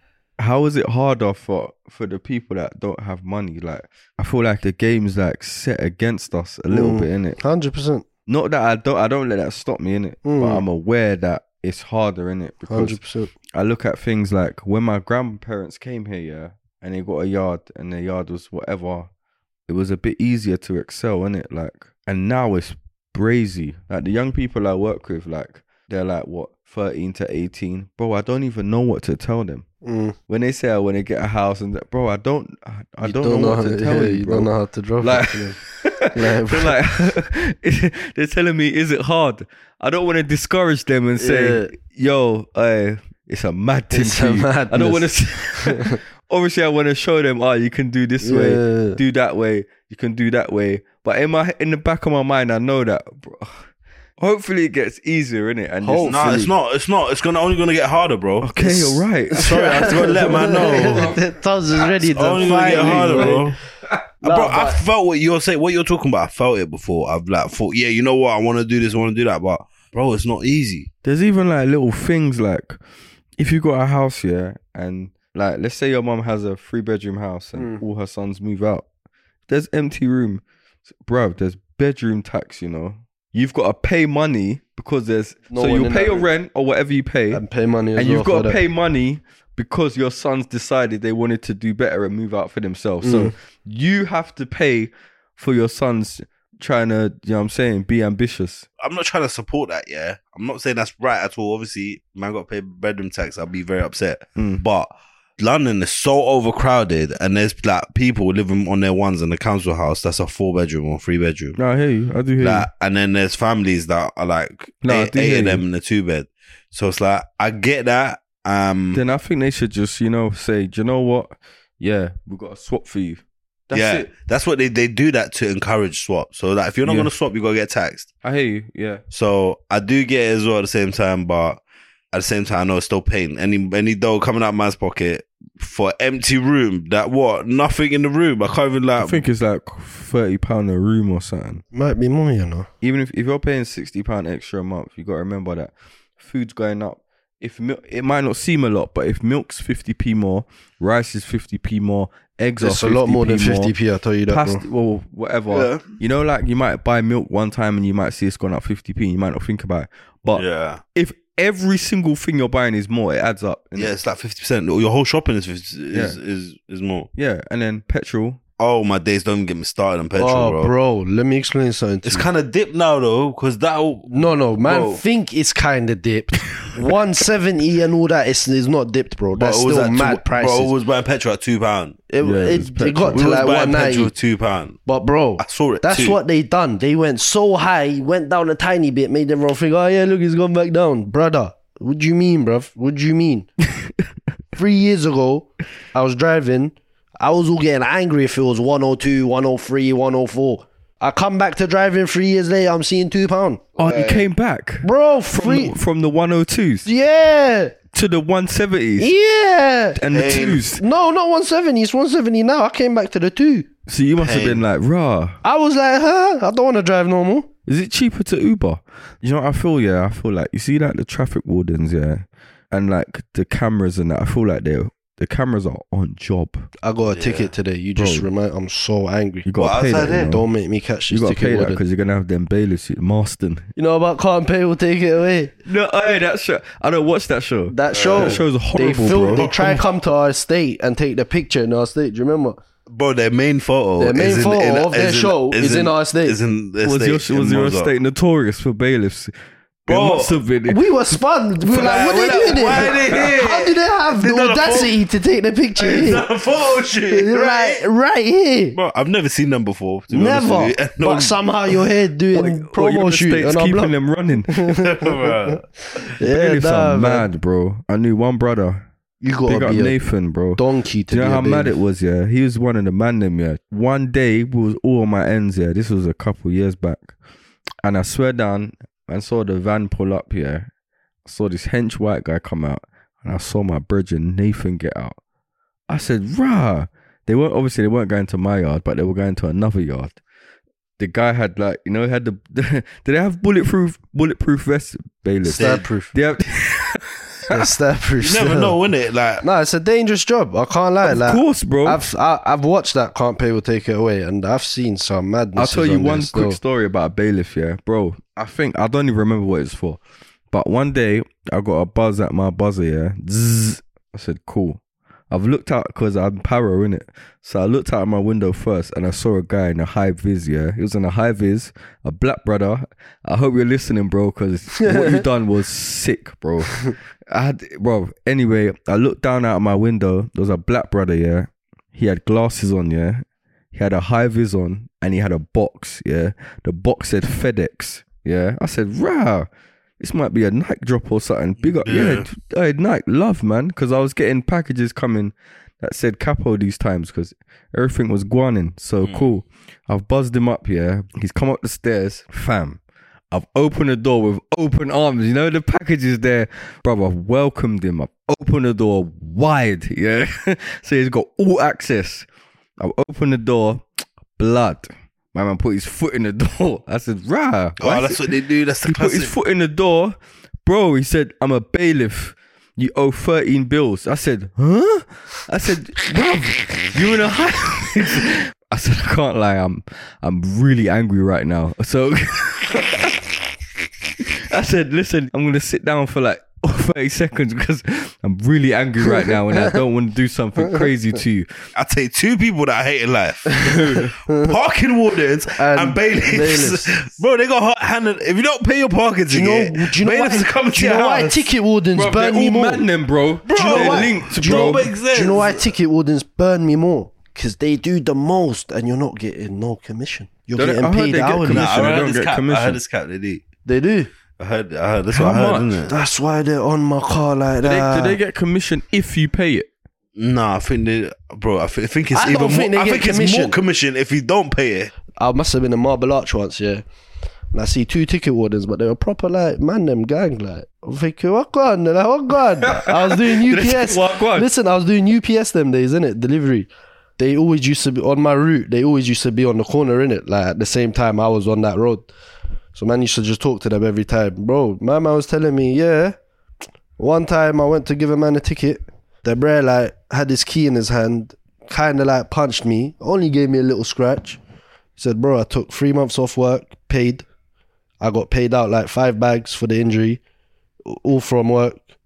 how is it harder for for the people that don't have money? Like I feel like the game's like set against us a little Mm. bit in it. Hundred percent, Not that I don't I don't let that stop me in it, but Mm. I'm aware that it's harder in it because hundred percent. I look at things like when my grandparents came here, yeah, and they got a yard and their yard was whatever. It was a bit easier to excel in it, like, and now it's brazy. Like the young people I work with, like they're like what thirteen to eighteen, bro. I don't even know what to tell them Mm. when they say I want to get a house and that, bro, I don't, I, I You don't, know, what to how- tell yeah, you, you bro. don't know how to drop Like- it. to them. they're Like, bro. like, they're telling me, is it hard? I don't want to discourage them and say, Yeah. yo, uh, it's a mad thing. It's for a you. I don't want madness. to. Obviously, I want to show them, oh, you can do this way, Yeah. do that way, you can do that way. But in my, in the back of my mind, I know that, bro. Hopefully, it gets easier, innit? And No, it's not. It's not. It's gonna only gonna get harder, bro. Okay, you're right. Sorry, I forgot to let man know. The Taz is ready It's to only gonna fight get me, harder, bro. bro. Nah, bro, I but- felt what you're saying. What you're talking about, I felt it before. I've like thought, yeah, you know what? I want to do this. I want to do that, but bro, it's not easy. There's even like little things like if you got a house here and like let's say your mom has a three bedroom house and all her sons move out. There's empty room. Bruv, there's bedroom tax, you know. You've got to pay money because there's No so one you in pay that your room. rent or whatever you pay And pay money, as and you've well got to for pay money because your sons decided they wanted to do better and move out for themselves. So you have to pay for your sons trying to, you know what I'm saying, be ambitious. I'm not trying to support that. Yeah, I'm not saying that's right at all. Obviously, man got paid bedroom tax. I'd be very upset. Mm. But London is so overcrowded, and there's like people living on their ones in the council house. That's a four bedroom or three bedroom. No, I hear you. I do hear Like, and then there's families that are like No, I eight, do eight hear of them you. in a two bed. So it's like I get that. Um, then I think they should just, you know, say, do you know what? Yeah, we got a swap for you. That's yeah, it. that's what they, they do that to encourage swap. So that if you're not Yeah. gonna swap, you gotta get taxed. I hear you. Yeah. So I do get it as well at the same time, but at the same time, I know it's still pain. Any any dough coming out man's pocket for empty room. That what? Nothing in the room. I can't even I like. think it's like thirty pound a room or something. Might be more, you know. Even if, if you're paying sixty pound extra a month, you got to remember that food's going up. If milk, it might not seem a lot, but if milk's fifty p more, rice is fifty p more, eggs It's are a lot more than 50p fifty p. I tell you that, bro. past well whatever Yeah. you know like you might buy milk one time and you might see it's gone up 50p and you might not think about it but yeah, if every single thing you're buying is more it adds up innit? yeah, it's like fifty percent. Your whole shopping is 50, is, Yeah. is is more. Yeah, and then petrol. Oh my days! Don't even get me started on petrol, oh, bro. bro, let me explain something. to It's you. kind of dipped now though, because that No, no, man. Bro. Think it's kind of dipped. One seventy and all that is is not dipped, bro. bro, That's it was still at mad two, prices. Bro, it was buying petrol at two pound. it, Yeah, it was it, it petrol. got We to was like one buying petrol ninety. at two pound. But bro, I saw it That's too. what they done. They went so high, went down a tiny bit, made everyone think, oh yeah, look, it's gone back down, brother. What do you mean, bruv? What do you mean? Three years ago, oh I was driving. I was all getting angry if it was 102, 103, 104. I come back to driving three years later. I'm seeing two pound, Oh, you came back bro. from, Free, from the 102s yeah, to the 170s yeah. and the twos. No, not one seventy. It's one seventy now. I came back to the two. So you must have been like, rah. I was like, huh? I don't want to drive normal. Is it cheaper to Uber? You know what I feel, yeah? I feel like you see like the traffic wardens, yeah, and like the cameras and that, I feel like they the cameras are on job. I got a ticket today. You just Bro. remind. I'm so angry. You gotta Well, pay outside that. You, it, know? Don't make me catch you this gotta ticket. pay that warden. because you're gonna have them bailiffs, Marston. You know about can't pay. We'll take it away. No, hey, that show. I don't watch that show. That show. that show's they horrible, film- bro. They try and come to our estate and take the picture in our estate. Do you remember? Bro, their main photo, Their main is in- photo in- of their is in- show is in our estate. Is in the was estate your in was your Mozart. estate notorious for bailiffs? Bro. it must have been. We were spun. We were like, what we're are they like, doing why here? are they here? How do they have They the done a audacity to take the picture here? It's a photo shoot, right, right here. Bro, I've never seen them before. to be honest Never. with you. And But somehow you're here doing Or promo your shoot estate's and I'm keeping blocked. them running. Bro. Yeah, bailiffs nah, are man. mad, bro. I knew one brother. You Big gotta up be a Nathan, bro. donkey to Do you know be how a mad baby. it was? Yeah, he was one of the man them. Yeah, one day we was all on my ends. Yeah, this was a couple years back, and I swear down, I saw the van pull up. Yeah, I saw this hench white guy come out, and I saw my brother Nathan get out. I said, "Rah!" They weren't obviously they weren't going to my yard, but they were going to another yard. The guy had like you know he had the did they have bulletproof bulletproof vests? Bailiffs. Stab proof. They have, Yeah, stab proof. You never know, innit? Like, No, it's a dangerous job. I can't lie. of like, course, bro. I've I, I've watched that. Can't pay will take it away, and I've seen some I'll madness. tell you on one this, quick though. story about a bailiff, yeah, bro. I think I don't even remember what it's for, but one day I got a buzz at my buzzer, yeah. Zzz. I said, "Cool." I've looked out because I'm paro in it, so I looked out my window first and I saw a guy in a high vis. Yeah, he was in a high vis, a black brother. I hope you're listening, bro, because what you done was sick, bro. I had, bro. Anyway, I looked down out of my window. There was a black brother. Yeah, he had glasses on. Yeah, he had a high vis on and he had a box, yeah. The box said FedEx, yeah. I said, rah, this might be a Nike drop or something. Big up, yeah, Yeah. d- hey, Nike, love, man. Because I was getting packages coming that said Capo these times because everything was guanin. So cool. I've buzzed him up, yeah. He's come up the stairs, fam. I've opened the door with open arms. You know, the package is there. Bro, I've welcomed him. I've opened the door wide. Yeah. so he's got all access. I've opened the door. Blood. My man put his foot in the door. I said, rah. why oh, is that's it- what they do. That's the he put classic. his foot in the door. Bro, he said, I'm a bailiff. You owe 13 bills. I said, huh? I said, bruv, you in a high. I said, I can't lie. I'm I'm really angry right now. So I said, listen, I'm going to sit down for like 30 seconds because I'm really angry right now and I don't want to do something crazy to you. I take two people that I hate in life: parking wardens and, bailiffs. Bro, they got hot handed. If you don't pay your parking Do you ticket, know? Do you know bailiffs why? are coming do you to know your why house. ticket wardens Bro, they're burn me all more? mad then, bro. Bro, they're why? linked, Do you bro. know what makes Do you sense? know why ticket wardens burn me more? Because they do the most, and you're not getting no commission. You're Don't- I getting heard paid they get hourly. Nah, I They heard don't this get cap. I commission. heard this cap. They do. They do. I heard. I heard. That's How what I heard. much? Isn't it? That's why they're on my car like Do that. they, do they get commission if you pay it? Nah, I think they, bro. I, thi- I think it's I don't even. More, think they I get think it's more commission. commission if you don't pay it. I must have been in Marble Arch once, yeah. And I see two ticket wardens, but they were proper like man them gang like. I'm thinking, what gone? They're like, what gone? I was doing they say, UPS. "What gone?" Listen, I was doing UPS them days, innit? Delivery. They always used to be on my route, they always used to be on the corner, innit? Like at the same time I was on that road. So man used to just talk to them every time. Bro, my man was telling me, yeah. One time I went to give a man a ticket. The bro like had his key in his hand, kinda like punched me, only gave me a little scratch. He said, bro, I took three months off work, paid. I got paid out like five bags for the injury, all from work.